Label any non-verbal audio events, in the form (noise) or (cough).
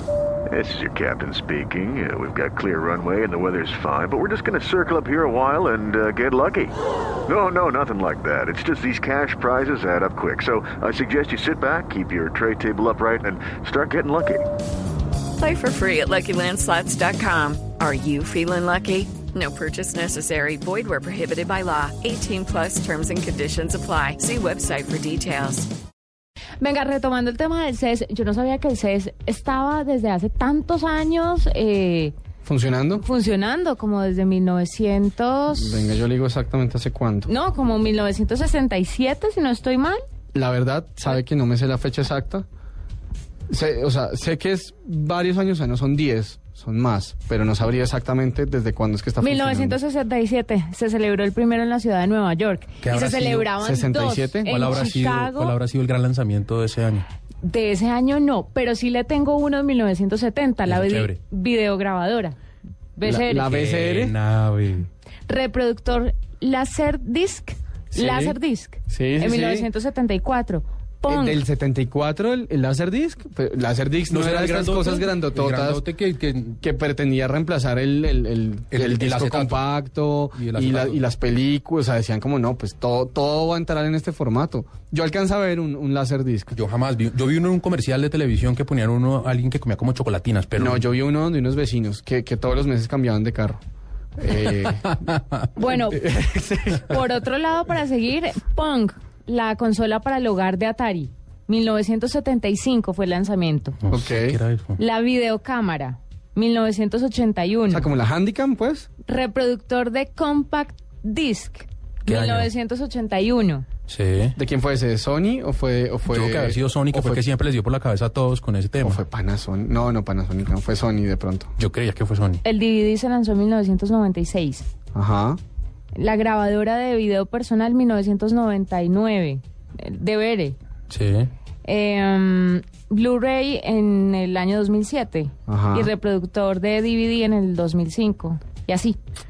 This is your captain speaking. Uh, we've got clear runway and the weather's fine, but we're just going to circle up here a while and uh, get lucky. No, no, nothing like that. It's just these cash prizes add up quick. So I suggest you sit back, keep your tray table upright, and start getting lucky. Play for free at LuckyLandSlots.com. Are you feeling lucky? No purchase necessary. Void where prohibited by law. 18 plus terms and conditions apply. See website for details. Venga, retomando el tema del CES, yo no sabía que el CES estaba desde hace tantos años eh, ¿Funcionando? funcionando, como desde 1900... Venga, yo le digo exactamente hace cuánto. No, como 1967, si no estoy mal. La verdad, sabe que no me sé la fecha exacta. Sé- o sea, sé que es varios años, o sea, no son 10, son más, pero no sabría exactamente desde cuándo es que está funcionando. 1967 se celebró el primero en la ciudad de Nueva York. ¿Qué Y habrá se sido? celebraban ¿67? dos en ¿Cuál habrá, sido, Chicago. cuál habrá sido el gran lanzamiento de ese año? De ese año no, pero sí le tengo uno de 1970, la Ese vide- chévere. videograbadora. VCR. La Qué BCR. nave. reproductor Laserdisc. Sí. Laserdisc. Sí, sí, En sí. 1974. Pong. Eh, Del 74 el, el Laserdisc, pero Laserdisc no, era de estas grandote? cosas El grandototas grandote que- que- que pretendía reemplazar el, el, el- el El- el disco acetato. compacto Y y, el la- acetato. y las películas, o sea, decían como no, pues todo, todo va a entrar en este formato. Yo alcanzaba a ver un, un Laserdisc. Yo jamás vi. Yo vi uno en un comercial de televisión que ponían uno a alguien que comía como chocolatinas, pero. No, yo vi uno donde unos vecinos que, que todos los meses cambiaban de carro. (laughs) Eh, Bueno, (laughs) por otro lado, para seguir, Pong, la consola para el hogar de Atari. 1975 fue el lanzamiento. No Ok. sé qué era eso. La videocámara. 1981. o sea, como la Handicam, pues. Reproductor de compact disc. ¿Qué año? 1981. Sí. ¿De quién fue ese? ¿Sony o fue...? O fue Tuvo que haber sido Sony, que o fue, que siempre les dio por la cabeza a todos con ese o tema. fue Panasonic. No, no Panasonic, no. Fue Sony de pronto. Yo creía que fue Sony. Eh, El DVD se lanzó en 1996. Ajá. La grabadora de video personal 1999. DVR. Sí. eh, Em, Blu-ray en el año 2007. Ajá. Y reproductor de DVD en el 2005. Y así.